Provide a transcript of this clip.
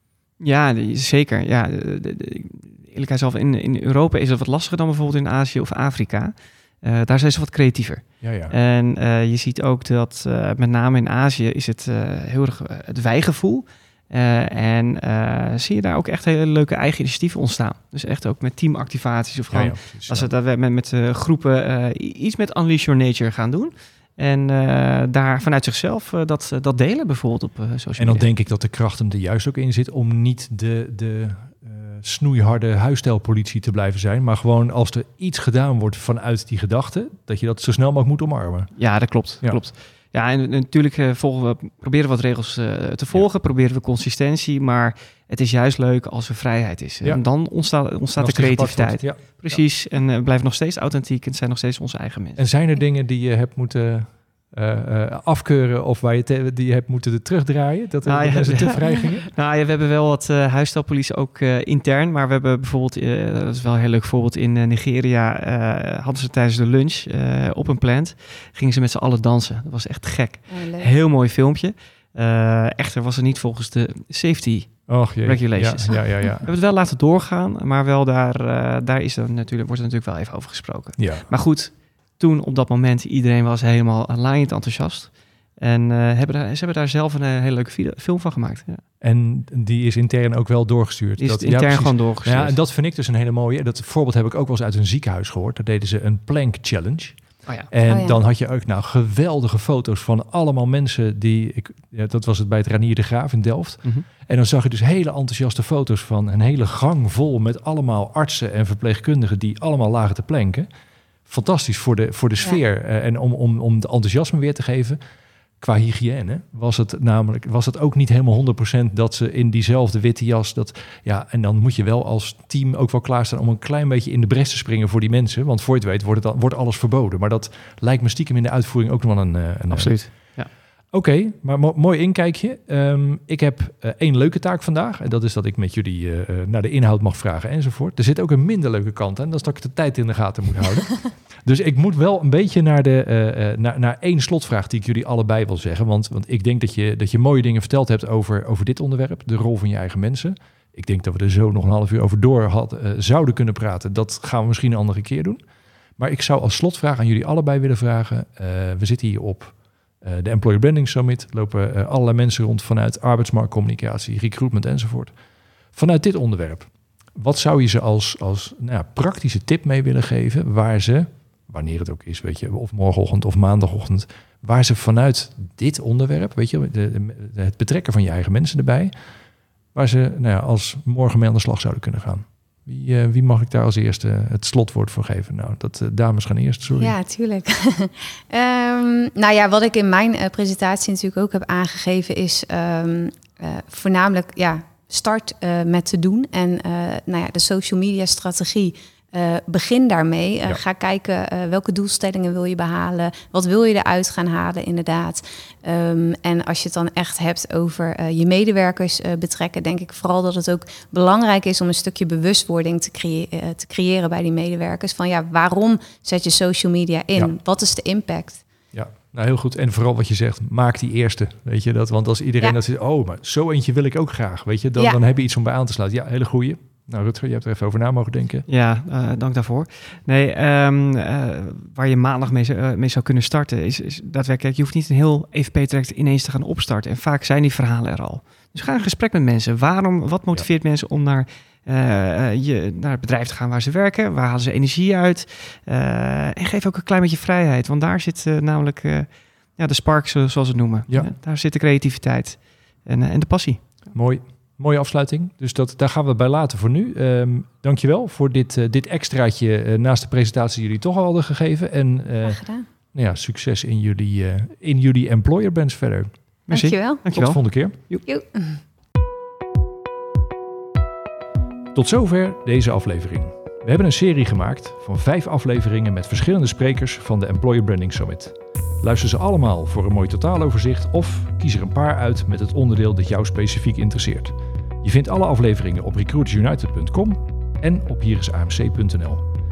Ja, zeker. Ja, de- eerlijkheidshalve, in, in Europa is dat wat lastiger dan bijvoorbeeld in Azië of Afrika. Eh, daar zijn ze wat creatiever. Ja, ja. En eh, je ziet ook dat met name in Azië is het heel erg het wijgevoel. Eh, en eh, zie je daar ook echt hele leuke eigen initiatieven ontstaan. Dus echt ook met teamactivaties of gewoon ja, precies, als we daar met, met eh, groepen iets met Unleash Your Nature gaan doen. En daar vanuit zichzelf dat, dat delen bijvoorbeeld op social media. En dan denk ik dat de kracht hem er juist ook in zit om niet de, de snoeiharde huisstijlpolitie te blijven zijn. Maar gewoon als er iets gedaan wordt vanuit die gedachte, dat je dat zo snel mogelijk moet omarmen. Ja, dat klopt. Ja. klopt. Ja, en, natuurlijk uh, volgen we, proberen we wat regels uh, te volgen, proberen we consistentie, maar het is juist leuk als er vrijheid is. Ja. En dan ontstaat, ontstaat de creativiteit. Ja. Precies, en uh, blijft nog steeds authentiek en het zijn nog steeds onze eigen mensen. En zijn er dingen die je hebt moeten uh, afkeuren of waar je die hebt moeten terugdraaien? Dat er nou, mensen te vrij gingen? Nou ja, we hebben wel wat uh, huisstijlpolitie ook intern, maar we hebben bijvoorbeeld, dat is wel een heel leuk voorbeeld, in Nigeria hadden ze tijdens de lunch op een plant, gingen ze met z'n allen dansen. Dat was echt gek. Oh, heel mooi filmpje. echter was het niet volgens de safety Och, regulations. Ja, ja, ja, ja. We hebben het wel laten doorgaan, maar wel daar, daar is er natuurlijk, wordt er natuurlijk wel even over gesproken. Ja. Maar goed, toen op dat moment, iedereen was helemaal laaiend enthousiast. En uh, hebben daar, ze hebben daar zelf een, eh, hele leuke film van gemaakt. Ja. En die is intern ook wel doorgestuurd. Die is dat, intern gewoon doorgestuurd. Ja, en dat vind ik dus een hele mooie. Dat voorbeeld heb ik ook wel eens uit een ziekenhuis gehoord. Daar deden ze een plank challenge. Oh ja. En oh dan had je ook nou geweldige foto's van allemaal mensen die, ik, ja, dat was het bij het Ranier de Graaf in Delft. Mhm. En dan zag je dus hele enthousiaste foto's van een hele gang vol met allemaal artsen en verpleegkundigen die allemaal lagen te planken fantastisch voor de, voor de sfeer. Uh, en om, om, om de enthousiasme weer te geven. Qua hygiëne was het namelijk was het ook niet helemaal 100% dat ze in diezelfde witte jas. Dat, ja, en dan moet je wel als team ook wel klaarstaan om een klein beetje in de bres te springen voor die mensen. Want voor je het weet wordt, het, wordt alles verboden. Maar dat lijkt me stiekem in de uitvoering ook nog wel een. Eh, een Absoluut. Oké, maar mooi inkijkje. Um, ik heb uh, één leuke taak vandaag. En dat is dat ik met jullie uh, naar de inhoud mag vragen enzovoort. Er zit ook een minder leuke kant aan. Dat is dat ik de tijd in de gaten moet houden. dus ik moet wel een beetje naar, de, uh, naar, naar één slotvraag die ik jullie allebei wil zeggen. Want, want ik denk dat je, dat je mooie dingen verteld hebt over, over dit onderwerp. De rol van je eigen mensen. Ik denk dat we er zo nog een half uur over door had, zouden kunnen praten. Dat gaan we misschien een andere keer doen. Maar ik zou als slotvraag aan jullie allebei willen vragen. we zitten hier op de Employer Branding Summit lopen uh, allerlei mensen rond vanuit arbeidsmarktcommunicatie, recruitment enzovoort. Vanuit dit onderwerp, wat zou je ze als, als nou ja, praktische tip mee willen geven waar ze, wanneer het ook is, weet je, of morgenochtend of maandagochtend, waar ze vanuit dit onderwerp, weet je, het betrekken van je eigen mensen erbij, waar ze nou ja, als morgen mee aan de slag zouden kunnen gaan? Wie, uh, wie, mag ik daar als eerste het slotwoord voor geven? Nou, dat uh, dames gaan eerst, sorry. Ja, tuurlijk. um, nou ja, wat ik in mijn uh, presentatie natuurlijk ook heb aangegeven is um, voornamelijk ja, start met te doen en nou ja, de social media strategie uh, begin daarmee. Uh, Ga kijken uh, welke doelstellingen wil je behalen. Wat wil je eruit gaan halen, inderdaad. Um, en als je het dan echt hebt over je medewerkers betrekken, denk ik vooral dat het ook belangrijk is om een stukje bewustwording te, te creëren bij die medewerkers. Van ja, waarom zet je social media in? Wat is de impact? Ja, nou heel goed. En vooral wat je zegt, maak die eerste. Weet je dat? Want als iedereen ja. dat zegt, oh, maar zo eentje wil ik ook graag. Weet je, dan, dan heb je iets om bij aan te sluiten. Ja, hele goede. Nou, Rutger, je hebt er even over na mogen denken. Ja, uh, dank daarvoor. Nee, um, uh, waar je maandag mee, uh, mee, zou kunnen starten, is, is daadwerkelijk, je hoeft niet een heel EVP-traject ineens te gaan opstarten. En vaak zijn die verhalen er al. Dus ga in gesprek met mensen. Waarom, wat motiveert ja. mensen om naar, je, naar het bedrijf te gaan waar ze werken? Waar halen ze energie uit? en geef ook een klein beetje vrijheid, want daar zit namelijk ja, de spark, zoals we het noemen. Ja. daar zit de creativiteit en, en de passie. Mooi. Mooie afsluiting. Dus dat, daar gaan we bij laten voor nu. Um, dankjewel voor dit, uh, dit extraatje uh, naast de presentatie die jullie toch al hadden gegeven. En uh, nou ja, succes in jullie, in jullie employer brands verder. Merci. Dankjewel. Tot de volgende keer. Joep. Tot zover deze aflevering. We hebben een serie gemaakt van vijf afleveringen met verschillende sprekers van de Employer Branding Summit. Luister ze allemaal voor een mooi totaaloverzicht of kies er een paar uit met het onderdeel dat jou specifiek interesseert. Je vindt alle afleveringen op recruitersunited.com en op hirisamc.nl.